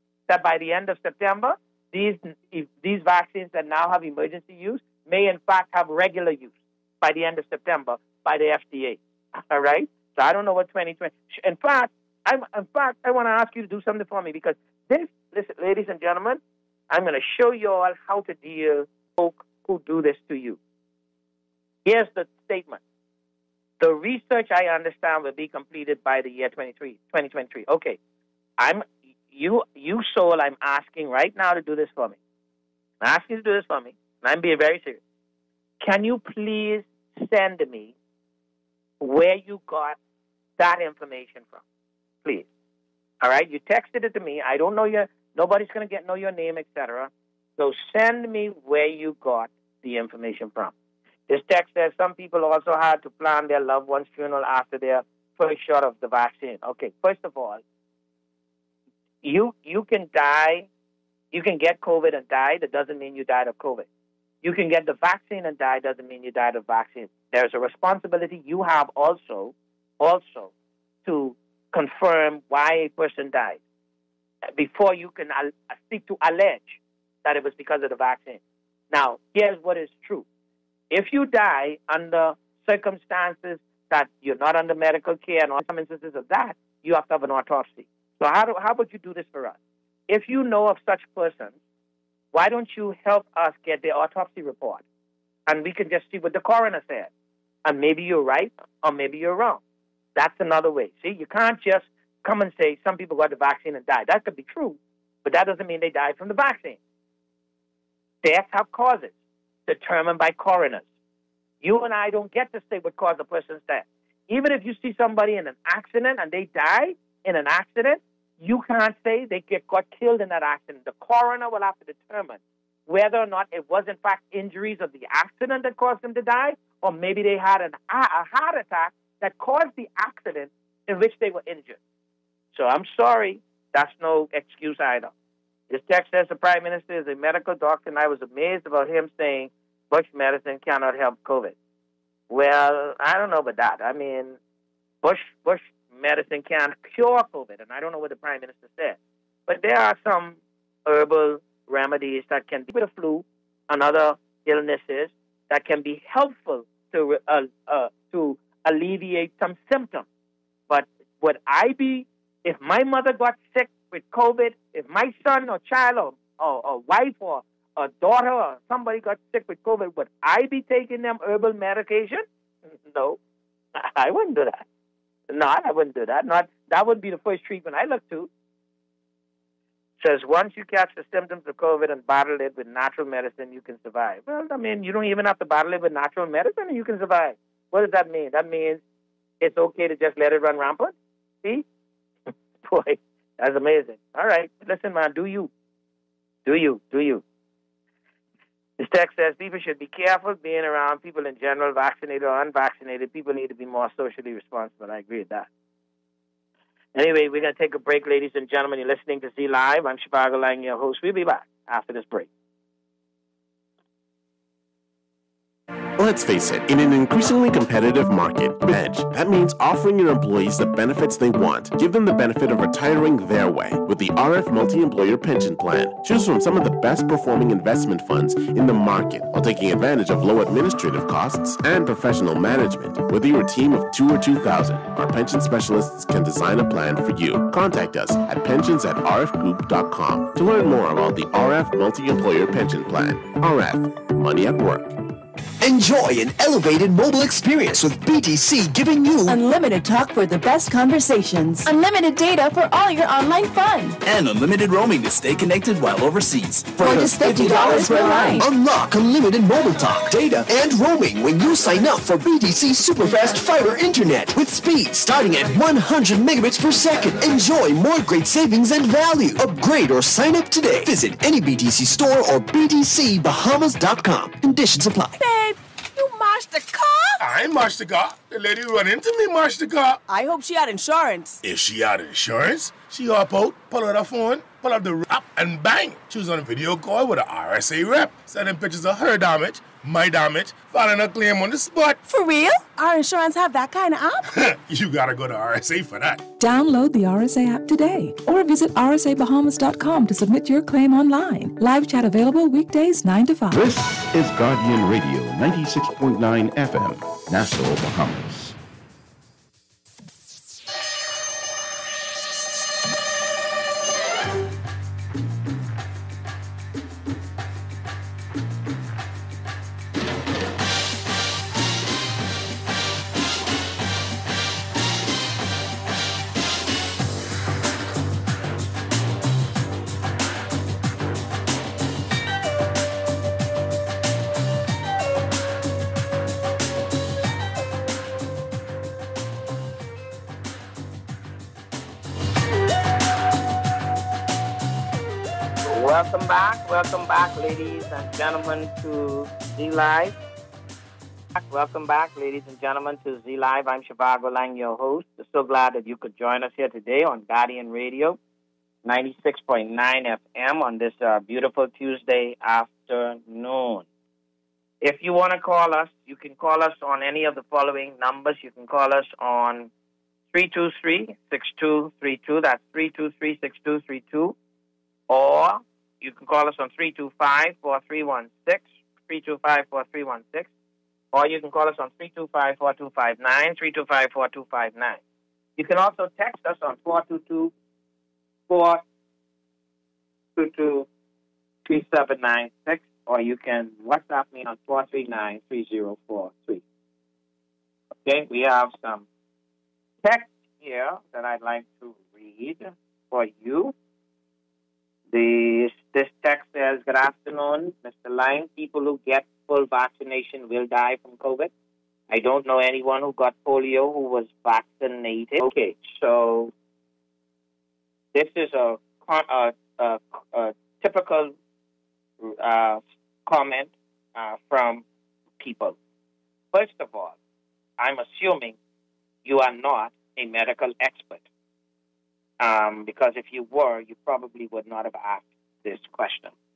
that by the end of September, these these vaccines that now have emergency use may in fact have regular use by the end of September by the FDA. All right. So I don't know what 2020. In fact, I'm in fact I want to ask you to do something for me because this, listen, ladies and gentlemen, I'm going to show you all how to deal with folk who do this to you. Here's the statement. The research I understand will be completed by the year 23, 2023. Okay. I'm you you soul I'm asking right now to do this for me. I'm asking you to do this for me, and I'm being very serious. Can you please send me where you got that information from? Please. All right, you texted it to me. I don't know your nobody's gonna get know your name, etc. So send me where you got the information from. This text says some people also had to plan their loved one's funeral after their first shot of the vaccine. Okay, first of all, you you can die, you can get COVID and die. That doesn't mean you died of COVID. You can get the vaccine and die. Doesn't mean you died of vaccine. There's a responsibility you have also, also, to confirm why a person died uh, before you can al- uh, seek to allege that it was because of the vaccine. Now, here's what is true: if you die under circumstances that you're not under medical care and some instances of that, you have to have an autopsy. So how, do, how would you do this for us? If you know of such persons, why don't you help us get the autopsy report? And we can just see what the coroner said. And maybe you're right or maybe you're wrong. That's another way. See, you can't just come and say some people got the vaccine and died. That could be true, but that doesn't mean they died from the vaccine. Deaths have causes determined by coroners. You and I don't get to say what caused a person's death. Even if you see somebody in an accident and they die in an accident, you can't say they get got killed in that accident. The coroner will have to determine whether or not it was in fact injuries of the accident that caused them to die, or maybe they had an, a a heart attack that caused the accident in which they were injured. So I'm sorry, that's no excuse either. This text says the Prime Minister is a medical doctor, and I was amazed about him saying Bush medicine cannot help COVID. Well, I don't know about that. I mean, Bush Bush medicine can cure COVID, and I don't know what the Prime Minister said. But there are some herbal remedies that can be with the flu and other illnesses that can be helpful to uh, uh, to alleviate some symptoms. But would I be if my mother got sick with COVID, if my son or child or, or, or wife or a daughter or somebody got sick with COVID, would I be taking them herbal medication? No, I wouldn't do that. No, I wouldn't do that. Not that would be the first treatment I look to. Says once you catch the symptoms of COVID and battle it with natural medicine, you can survive. Well, I mean, you don't even have to battle it with natural medicine, and you can survive. What does that mean? That means it's okay to just let it run rampant. See, boy, that's amazing. All right, listen, man, do you, do you, do you? This text says people should be careful being around people in general, vaccinated or unvaccinated. People need to be more socially responsible. I agree with that. Anyway, we're going to take a break, ladies and gentlemen. You're listening to Z Live. I'm Zhivargo Laing, your host. We'll be back after this break. Let's face it, in an increasingly competitive market, bench, that means offering your employees the benefits they want. Give them the benefit of retiring their way with the RF Multi Employer Pension Plan. Choose from some of the best performing investment funds in the market while taking advantage of low administrative costs and professional management. Whether you're a team of two or 2,000, our pension specialists can design a plan for you. Contact us at pensions at rfgroup.com to learn more about the RF Multi Employer Pension Plan. RF, money at work. Enjoy an elevated mobile experience with BTC giving you unlimited talk for the best conversations, unlimited data for all your online fun, and unlimited roaming to stay connected while overseas. For just $50 per line. Unlock unlimited mobile talk, data, and roaming when you sign up for BTC Superfast Fiber Internet with speed starting at 100 megabits per second. Enjoy more great savings and value. Upgrade or sign up today. Visit any BTC store or BTCBahamas.com. Conditions apply. Babe, you mashed the car? I ain't mashed the car. The lady run into me mashed the car. I hope she had insurance. If she had insurance, she hop out, pull out her phone, pull up the rap, and bang! She was on a video call with an RSA rep, sending pictures of her damage, my damage, filing a claim on the spot. For real? Our insurance have that kind of app? you gotta go to RSA for that. Download the RSA app today or visit rsabahamas.com to submit your claim online. Live chat available weekdays 9 to 5. This is Guardian Radio 96.9 FM, Nassau, Bahamas. Ladies and gentlemen, to Z Live. Welcome back, ladies and gentlemen, to Z Live. I'm Zhivargo Laing, your host. So glad that you could join us here today on Guardian Radio, 96.9 FM on this uh, beautiful Tuesday afternoon. If you want to call us, you can call us on any of the following numbers. You can call us on 323 6232. That's 323 6232. Or you can call us on 325 4316, 325 4316. Or you can call us on 325 4259, 325 4259. You can also text us on 422 422 3796. Or you can WhatsApp me on 439 3043. Okay, we have some text here that I'd like to read for you. This, this text says, Good afternoon, Mr. Laing. People who get full vaccination will die from COVID. I don't know anyone who got polio who was vaccinated. Okay, so this is a, a, a, a typical uh, comment uh, from people. First of all, I'm assuming you are not a medical expert. Um, because if you were, you probably would not have asked this question.